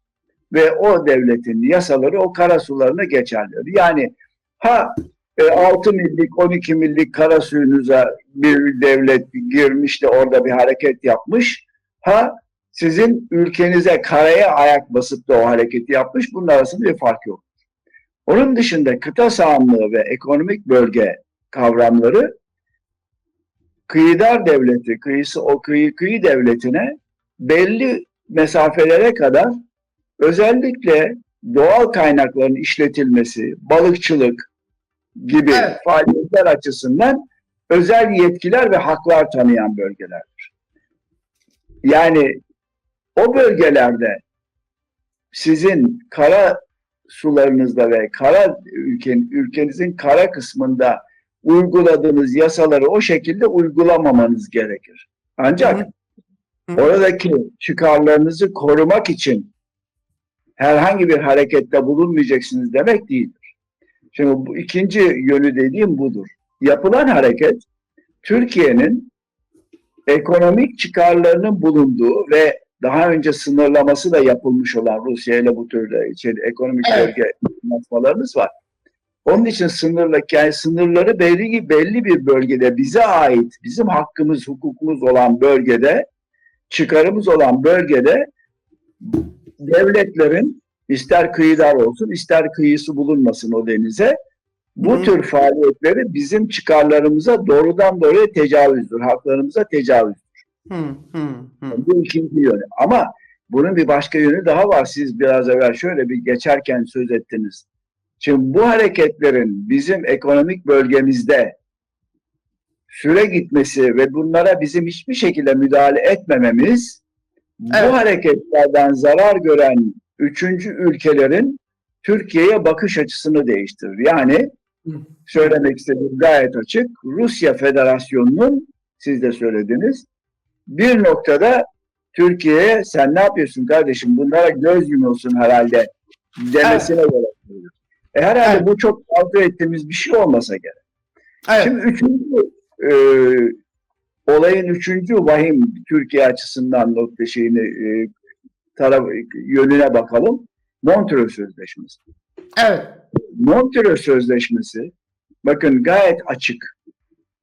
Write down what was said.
Ve o devletin yasaları o kara sularına geçerlidir. Yani ha e, 6 millik 12 millik kara suyunuza bir devlet girmiş de orada bir hareket yapmış. Ha sizin ülkenize karaya ayak basıp da o hareketi yapmış. Bunun arasında bir fark yok. Onun dışında kıta sahanlığı ve ekonomik bölge kavramları kıyıdar devleti, kıyısı o kıyı kıyı devletine belli mesafelere kadar özellikle doğal kaynakların işletilmesi, balıkçılık gibi Evet. faaliyetler açısından özel yetkiler ve haklar tanıyan bölgelerdir. Yani o bölgelerde sizin kara sularınızda ve kara ülken, ülkenizin kara kısmında uyguladığınız yasaları o şekilde uygulamamanız gerekir. Ancak Hı hı. oradaki çıkarlarınızı korumak için herhangi bir harekette bulunmayacaksınız demek değildir. Şimdi bu ikinci yönü dediğim budur. Yapılan hareket Türkiye'nin ekonomik çıkarlarının bulunduğu ve daha önce sınırlaması da yapılmış olan Rusya ile bu tür içeri ekonomik Evet. bölge anlaşmalarımız var. Onun için sınırlı, yani sınırları belli belli bir bölgede bize ait, bizim hakkımız, hukukumuz olan bölgede, çıkarımız olan bölgede devletlerin ister kıyıdar olsun, ister kıyısı bulunmasın o denize, bu Hı. tür faaliyetleri bizim çıkarlarımıza doğrudan doğruya tecavüzdür, haklarımıza tecavüz. Hı hı hı. Bu ikinci yönü. Ama bunun bir başka yönü daha var. Siz biraz evvel şöyle bir geçerken söz ettiniz. Şimdi bu hareketlerin bizim ekonomik bölgemizde süre gitmesi ve bunlara bizim hiçbir şekilde müdahale etmememiz Evet. bu hareketlerden zarar gören üçüncü ülkelerin Türkiye'ye bakış açısını değiştirir. Yani söylemek istediğim gayet açık. Rusya Federasyonu'nun siz de söylediniz. Bir noktada Türkiye'ye sen ne yapıyorsun kardeşim bunlara göz yumuyorsun herhalde demesine göre söylüyor. E herhalde Evet. bu çok arzu ettiğimiz bir şey olmasa gerek. Evet. Şimdi üçüncü e, olayın üçüncü vahim Türkiye açısından nokta şeyini e, taraf, yönüne bakalım. Montreux Sözleşmesi. Evet. Montreux Sözleşmesi bakın gayet açık.